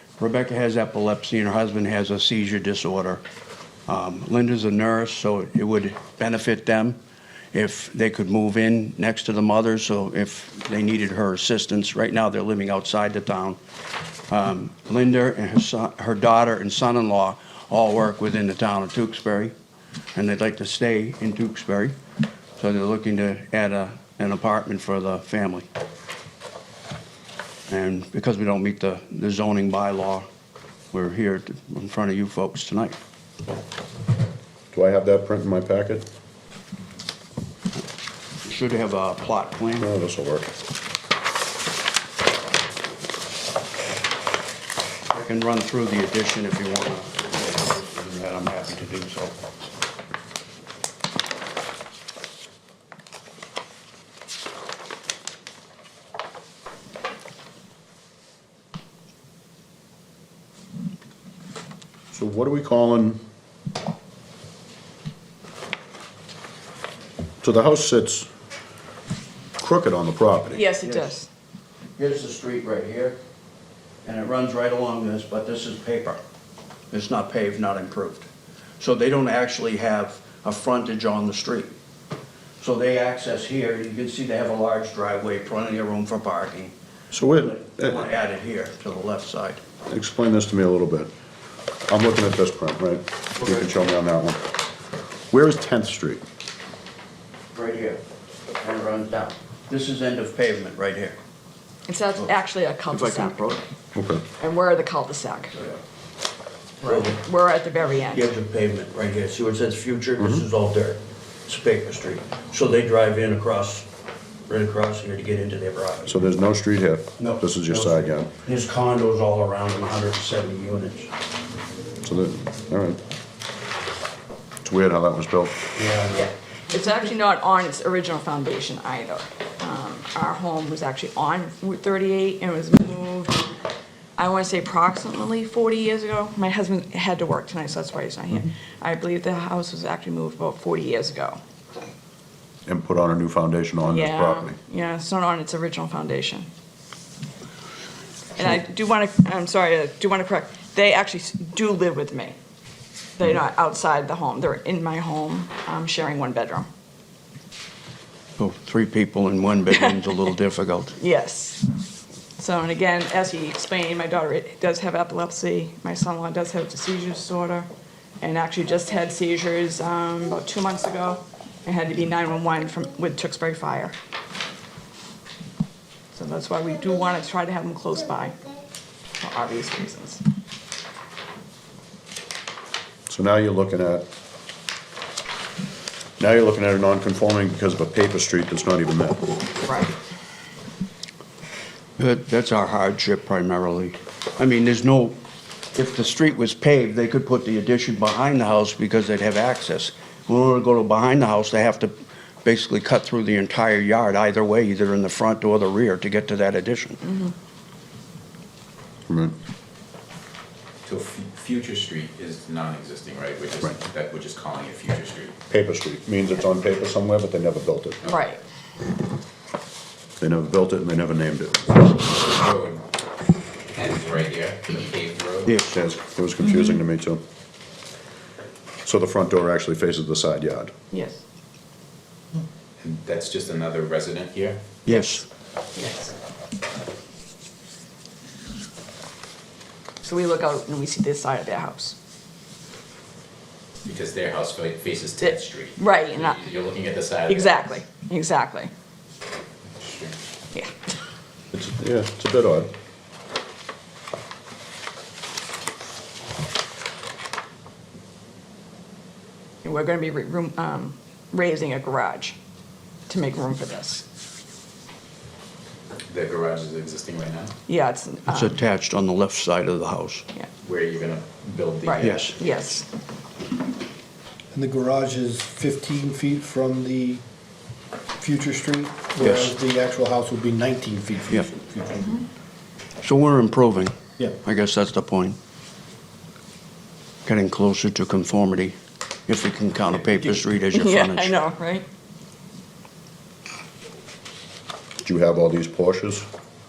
Rebecca has epilepsy and her husband has a seizure disorder. Um, Linda's a nurse, so it would benefit them if they could move in next to the mother, so if they needed her assistance. Right now, they're living outside the town. Um, Linda and her son, her daughter and son-in-law all work within the town of Tewksbury, and they'd like to stay in Tewksbury. So they're looking to add a, an apartment for the family. And because we don't meet the, the zoning bylaw, we're here to- in front of you folks tonight. Do I have that print in my packet? Should have a plot plan. No, this'll work. I can run through the addition if you want to. That I'm happy to do so. So what are we calling? So the house sits crooked on the property? Yes, Yes. it does. Here's the street right here, and it runs right along this, but this is paper. It's not paved, not improved. So they don't actually have a frontage on the street. So they access here, you can see they have a large driveway, plenty of room for parking. So wait, They want to eh, add it here to the left side. explain this to me a little bit. I'm looking at this print, right? You can show me on that one. Where is 10th Street? Right here, and it runs down. This is end of pavement, right here. It's act- actually a cul-de-sac. Okay. And we're the cul-de-sac. Right here. We're at the very The end. edge of pavement, right here, see where it says future, this Mm-hmm. is all dirt, it's paper street. So they drive in across, right across here to get into their property. So there's no street here? No, This is your no. side yard? There's condos all around them, hundred and seventy units. So that, all right. It's weird how that was built. Yeah. It's actually not on its original foundation either. Um, Our home was actually on Route 38 and was moved, I want to say approximately 40 years ago. My husband had to work tonight, so that's why he's not here. I believe the house was actually moved about 40 years ago. And put on a new foundation on this Yeah, property. yeah, it's not on its original foundation. And I do want to, I'm sorry, I do want to correct, they actually s- do live with me. They're not outside the home, they're in my home, um, sharing one bedroom. So three people in one bedroom's a little difficult. Yes. So, and again, as he explained, my daughter it- does have epilepsy, my son-in-law does have a seizure disorder, and actually just had seizures um, about two months ago, and had to be 911 from, with Tewksbury Fire. So that's why we do want to try to have them close by, for obvious reasons. So now you're looking at, now you're looking at a non-conforming because of a paper street that's not even there. Right. That, that's our hardship primarily. I mean, there's no, if the street was paved, they could put the addition behind the house because they'd have access. In order to go to behind the house, they have to basically cut through the entire yard either way, either in the front or the rear to get to that Mm-hmm. addition. Right. So fu- Future Street is non-existing, right? We're Right. just, that, we're just calling it Future Street. Paper street means it's on paper somewhere, but they never built it. Right. They never built it and they never named it. The road ends right here, the paved road. Yeah. Yes, It was confusing to me too. So the front door actually faces the side yard. Yes. And that's just another resident here? Yes. Yes. So we look out and we see this side of their house. Because their house fa- faces 10th Street. Right, and I- You're looking at the side. of the- Exactly, exactly, Sure. yeah. It's, yeah, it's a bit odd. And we're gonna be re- room, um, raising a garage to make room for this. The garage is existing right now? Yeah, it's, It's um, attached on the left side of the house. yeah, Where you're gonna build the. right. Yes. Yes, And the garage is 15 feet from the future street? Yes. Whereas the actual house would be 19 feet from Yeah. the future street? So we're improving. Yeah. I guess that's the point. Getting closer to conformity, if we can count a paper street as your yeah, frontage. I know, right? Do you have all these Porsches?